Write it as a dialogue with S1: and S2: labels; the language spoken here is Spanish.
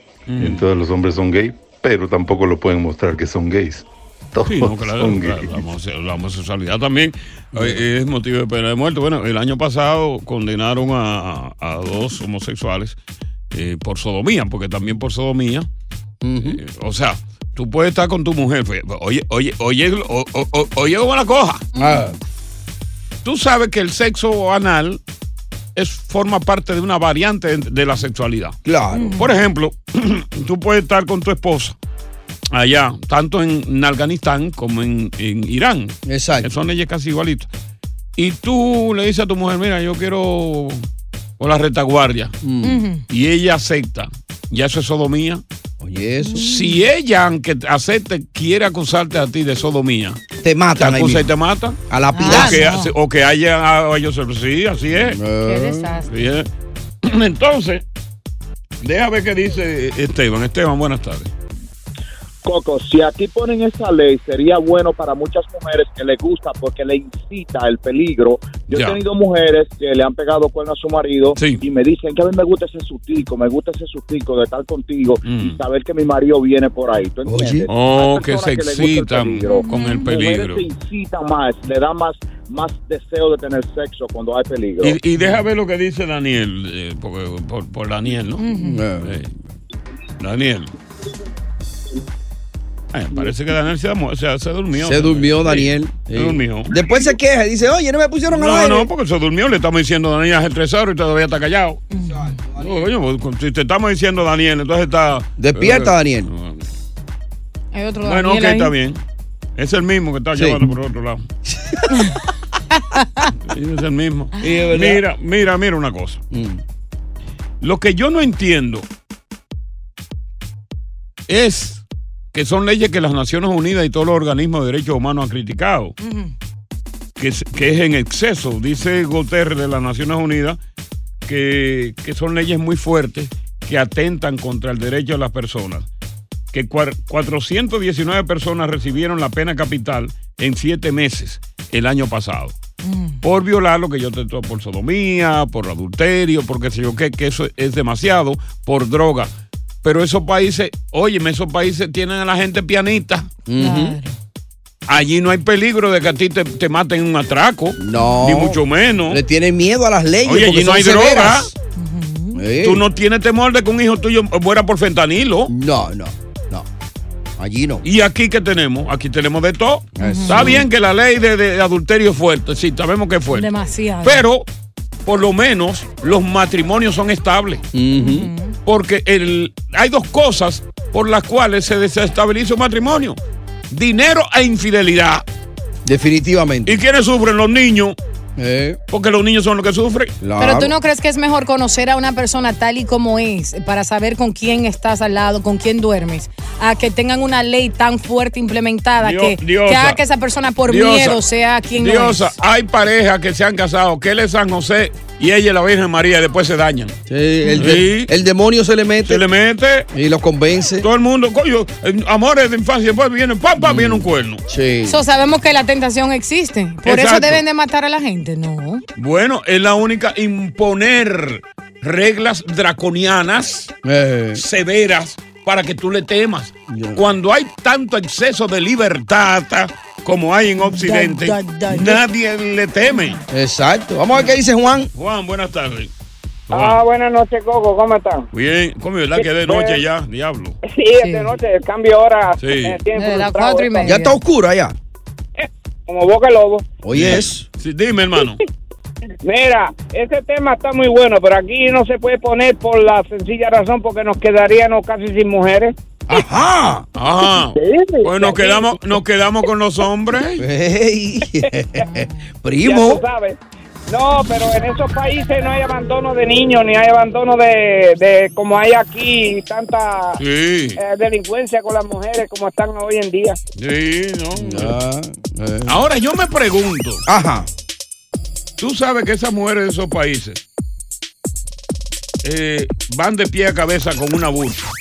S1: Mm.
S2: Entonces los hombres son gay, pero tampoco lo pueden mostrar que son gays. Todos
S1: Sí, no, claro,
S2: son
S1: la,
S2: gays.
S1: la homose- la homosexualidad también eh, es motivo de pena de muerte. Bueno, el año pasado condenaron a, a- a dos homosexuales eh, por sodomía, porque también por sodomía. eh, o sea, tú puedes estar con tu mujer. fe- Oye, oye, oye, o- o- o- oye, cómo la coja.
S3: Ah,
S1: Tú sabes que el sexo anal es, forma parte de una variante de- de la sexualidad.
S3: claro.
S1: Por ejemplo, tú puedes estar con tu esposa allá, tanto en Afganistán como en, en Irán. que
S3: Exacto.
S1: Son leyes casi igualitas. Y tú le dices a tu mujer, mira, yo quiero por la retaguardia. Y ella acepta. Ya eso es sodomía.
S3: Oye, eso.
S1: Si ella, aunque te acepte, quiere acusarte a ti de sodomía,
S3: Te
S1: te
S3: matan ahí
S1: acusa y
S3: mismo.
S1: te Ah. mata.
S3: A la
S1: o,
S3: pida.
S1: que, hace- o que haya ah, a ellos. pues Sí, así es.
S3: Eh,
S4: Qué desastre.
S1: Así es. Entonces, deja ver qué dice Esteban. Esteban, buenas tardes.
S5: Coco, si aquí ponen esa ley, sería bueno para muchas mujeres que les gusta porque le incita el peligro. Yo
S1: Ya.
S5: he tenido mujeres que le han pegado cuerno a su marido
S1: Sí.
S5: y me dicen que a mí me gusta ese sustico, me gusta ese sustico de estar contigo
S1: Mm.
S5: y saber que mi marido viene por ahí. ¿Tú entiendes?
S3: Oye.
S1: Oh,
S5: Hay
S1: que
S5: personas que
S1: se
S5: le gusta el
S1: excitan
S5: peligro.
S1: con el peligro.
S5: Mujeres se incitan más, le da más, más deseo de tener sexo cuando hay peligro.
S1: Y, y deja ver lo que dice Daniel, eh, porque- por, por Daniel, ¿no?
S3: Mm.
S1: Eh, Daniel. Eh, parece que Daniel se, amó- se, se durmió.
S3: Se durmió, Daniel.
S1: Se
S3: Sí.
S1: durmió.
S3: Después se queja y dice, oye, no me pusieron a
S1: No,
S3: la
S1: no, porque se durmió. Le estamos diciendo a Daniel es el tesoro y todavía está callado. No, coño, pues, si te estamos diciendo Daniel, entonces está. eh,
S3: Despierta, Daniel.
S4: Hay otro
S1: Bueno, ok,
S4: Daniel ahí.
S1: está bien. Es el mismo que está
S3: Sí.
S1: llevando por otro lado. Es el mismo.
S3: Sí, es verdad. Mm.
S1: Mira, mira, mira una cosa. Lo que yo no entiendo es que son leyes que las Naciones Unidas y todos los organismos de derechos humanos han criticado, que es, que es en exceso. Dice Guterres de las Naciones Unidas que, que son leyes muy fuertes que atentan contra el derecho de las personas. Que cuar- 419 personas recibieron la pena capital en siete meses el año pasado por violar lo que yo te por sodomía, por adulterio, porque sé yo qué, que eso es demasiado, por droga. Pero esos países, óyeme, esos países tienen a la gente pianista. Allí no hay peligro de que a ti te, te maten en un atraco.
S3: No.
S1: Ni mucho menos.
S3: Le tienen miedo a las leyes.
S1: Oye,
S3: porque
S1: allí no
S3: son
S1: hay
S3: severas.
S1: droga.
S3: Sí.
S1: Tú no tienes temor de que un hijo tuyo muera por fentanilo.
S3: No, no, no. Allí no.
S1: ¿Y aquí qué tenemos? Aquí tenemos de todo. Está bien que la ley de, de adulterio es fuerte, sí, sabemos que es fuerte.
S4: Demasiado.
S1: Pero por lo menos los matrimonios son estables. Porque el, hay dos cosas por las cuales se desestabiliza un matrimonio. Dinero e infidelidad.
S3: Definitivamente.
S1: ¿Y quiénes sufren? Los niños.
S3: Eh,
S1: Porque los niños son los que sufren.
S4: Pero
S3: claro.
S4: tú no crees que es mejor conocer a una persona tal y como es para saber con quién estás al lado, con quién duermes, a que tengan una ley tan fuerte implementada
S1: Dio-
S4: que,
S1: diosa.
S4: que haga que esa persona por
S1: Diosa,
S4: miedo sea quien
S1: Diosa, hay parejas que se han casado, que él es San José y ella es la Virgen María, y después se dañan.
S3: Sí, el, de-
S1: Sí.
S3: el demonio se le mete
S1: Se le mete
S3: y lo convence.
S1: todo el mundo, coño, eh, amores de infancia, después viene, pam, pam, viene un cuerno.
S3: Sí.
S4: no es. So, sabemos que la tentación existe. Por eso
S1: Exacto.
S4: deben de matar a la gente, ¿no?
S1: Bueno, es la única imponer reglas draconianas
S3: Eh,
S1: severas para que tú le temas.
S3: Ya.
S1: Cuando hay tanto exceso de libertad ah, como hay en Occidente,
S4: Da, da, da.
S1: nadie le teme.
S3: exacto. Vamos a ver qué dice Juan.
S1: Juan, buenas tardes.
S6: Ah,
S1: Juan,
S6: buenas noches, Coco, ¿cómo están?
S1: Bien, ¿cómo es verdad que es de
S6: Bueno.
S1: noche ya, diablo?
S6: Sí, es de noche, el cambio ahora.
S1: Sí.
S6: me tiene
S4: De las
S6: frustrado
S4: cuatro y
S6: esto,
S4: media.
S3: Ya está oscuro allá.
S6: Como boca de lobo.
S3: Oye, eso.
S1: Sí, dime, hermano.
S6: Mira, ese tema está muy bueno, pero aquí no se puede poner por la sencilla razón porque nos quedaríamos casi sin mujeres.
S3: Ajá.
S1: Ajá.
S6: Sí,
S1: Pues nos
S6: aquí-
S1: quedamos, nos quedamos con los hombres.
S3: Ey.
S6: Ya
S3: Primo.
S6: tú sabes. No, pero en esos países no hay abandono de niños, ni hay abandono de, de como hay aquí, tanta
S1: Sí,
S6: eh, delincuencia con las mujeres como están hoy en día.
S1: sí, no.
S3: Ah, eh.
S1: Ahora yo me pregunto.
S3: Ajá.
S1: Tú sabes que esas mujeres de esos países eh, van de pie a cabeza con una bursa,